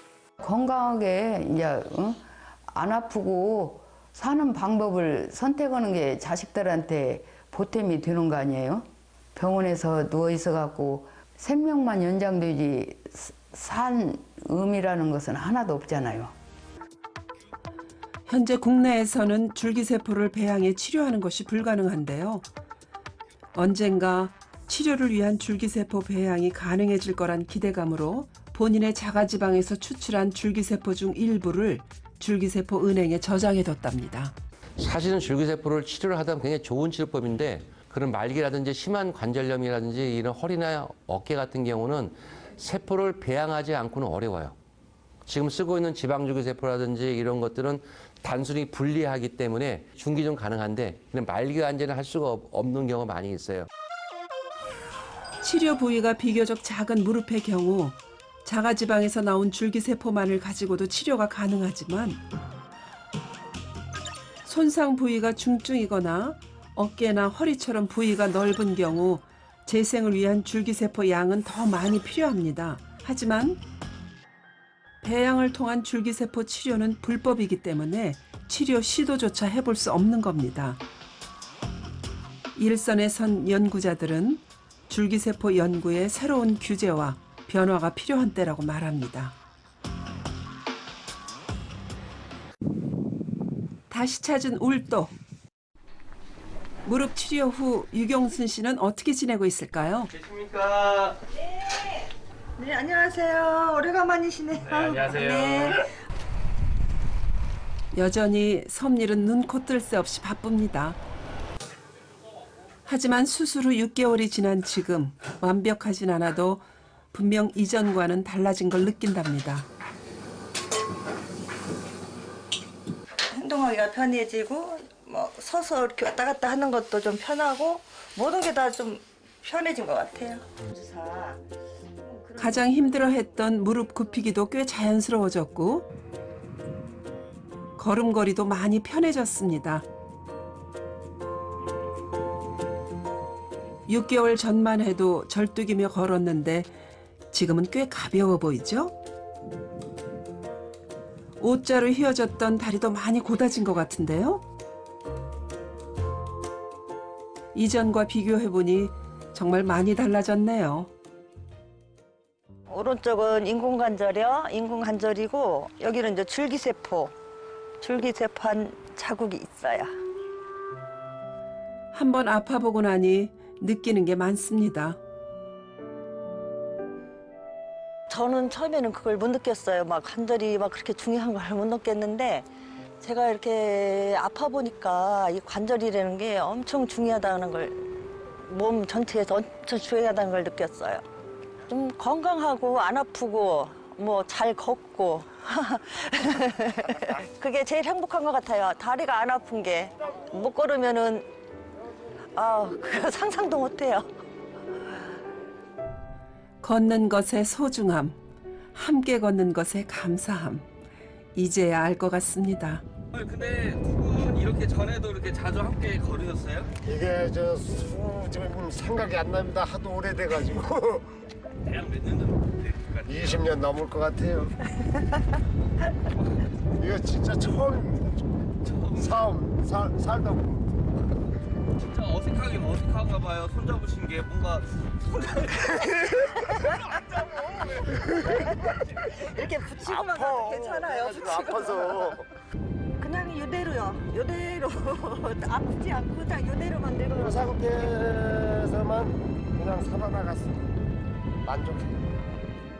건강하게 이제 어? 안 아프고 사는 방법을 선택하는 게 자식들한테 보탬이 되는 거 아니에요? 병원에서 누워 있어 갖고 생명만 연장되지 산 의미라는 것은 하나도 없잖아요. 현재 국내에서는 줄기세포를 배양해 치료하는 것이 불가능한데요. 언젠가 치료를 위한 줄기세포 배양이 가능해질 거란 기대감으로 본인의 자가지방에서 추출한 줄기세포 중 일부를 줄기세포 은행에 저장해뒀답니다. 사실은 줄기세포를 치료를 하다 보면 굉장히 좋은 치료법인데 그런 말기라든지 심한 관절염이라든지 이런 허리나 어깨 같은 경우는 세포를 배양하지 않고는 어려워요. 지금 쓰고 있는 지방줄기세포라든지 이런 것들은 단순히 분리하기 때문에 중기좀 가능한데 그냥 말기 관절을 할 수가 없- 없는 경우가 많이 있어요. 치료 부위가 비교적 작은 무릎의 경우 자가지방에서 나온 줄기세포만을 가지고도 치료가 가능하지만 손상 부위가 중증이거나 어깨나 허리처럼 부위가 넓은 경우 재생을 위한 줄기세포 양은 더 많이 필요합니다. 하지만 배양을 통한 줄기세포 치료는 불법이기 때문에 치료 시도조차 해볼 수 없는 겁니다. 일선에 선 연구자들은 줄기세포 연구에 새로운 규제와 변화가 필요한 때라고 말합니다. 다시 찾은 울도. 무릎 치료 후 유경순 씨는 어떻게 지내고 있을까요? 계십니까? 네, 안녕하세요. 오래간만이시네요. 네, 안녕하세요. 여전히 섭일은 눈코 뜰 새 없이 바쁩니다. 하지만 수술 후 6개월이 지난 지금 완벽하진 않아도 분명 이전과는 달라진 걸 느낀답니다. 행동하기가 편해지고 뭐 서서 이렇게 왔다 갔다 하는 것도 좀 편하고 모든 게 다 좀 편해진 것 같아요. 가장 힘들어했던 무릎 굽히기도 꽤 자연스러워졌고 걸음걸이도 많이 편해졌습니다. 6개월 전만 해도 절뚝이며 걸었는데 지금은 꽤 가벼워 보이죠? 옷자로 휘어졌던 다리도 많이 곧아진 것 같은데요? 이전과 비교해보니 정말 많이 달라졌네요. 오른쪽은 인공관절이요. 인공관절이고 여기는 이제 줄기세포. 줄기세포 자국이 있어요. 한번 아파보고 나니 느끼는 게 많습니다. 저는 처음에는 그걸 못 느꼈어요. 막 관절이 막 그렇게 중요한 걸 못 느꼈는데 제가 이렇게 아파 보니까 이 관절이라는 게 엄청 중요하다는 걸 몸 전체에서 엄청 중요하다는 걸 느꼈어요. 좀 건강하고 안 아프고 뭐 잘 걷고 그게 제일 행복한 것 같아요. 다리가 안 아픈 게 못 걸으면은 아 그거 상상도 못해요. 걷는 것의 소중함, 함께 걷는 것의 감사함. 이제야 알 것 같습니다. 근데 두 분 이렇게 전에도 이렇게 자주 함께 걸으셨어요? 이게 저 수, 지금 생각이 안 납니다. 하도 오래돼가지고. 대략 몇 년 정도? 20년 넘을 것 같아요. 이거 진짜 처음입니다. 처음. 싸움, 살, 살다 보면. 진짜 어색하긴 어색한가 봐요. 손잡으신 게 뭔가 이렇게 붙이고만 가도 괜찮아요. 붙이고. 아파서. 그냥 이대로요. 이대로 아프지 않고 그냥 이대로만 이 늙어. 상태에서만 그냥 살아나갔습니다. 만족해요.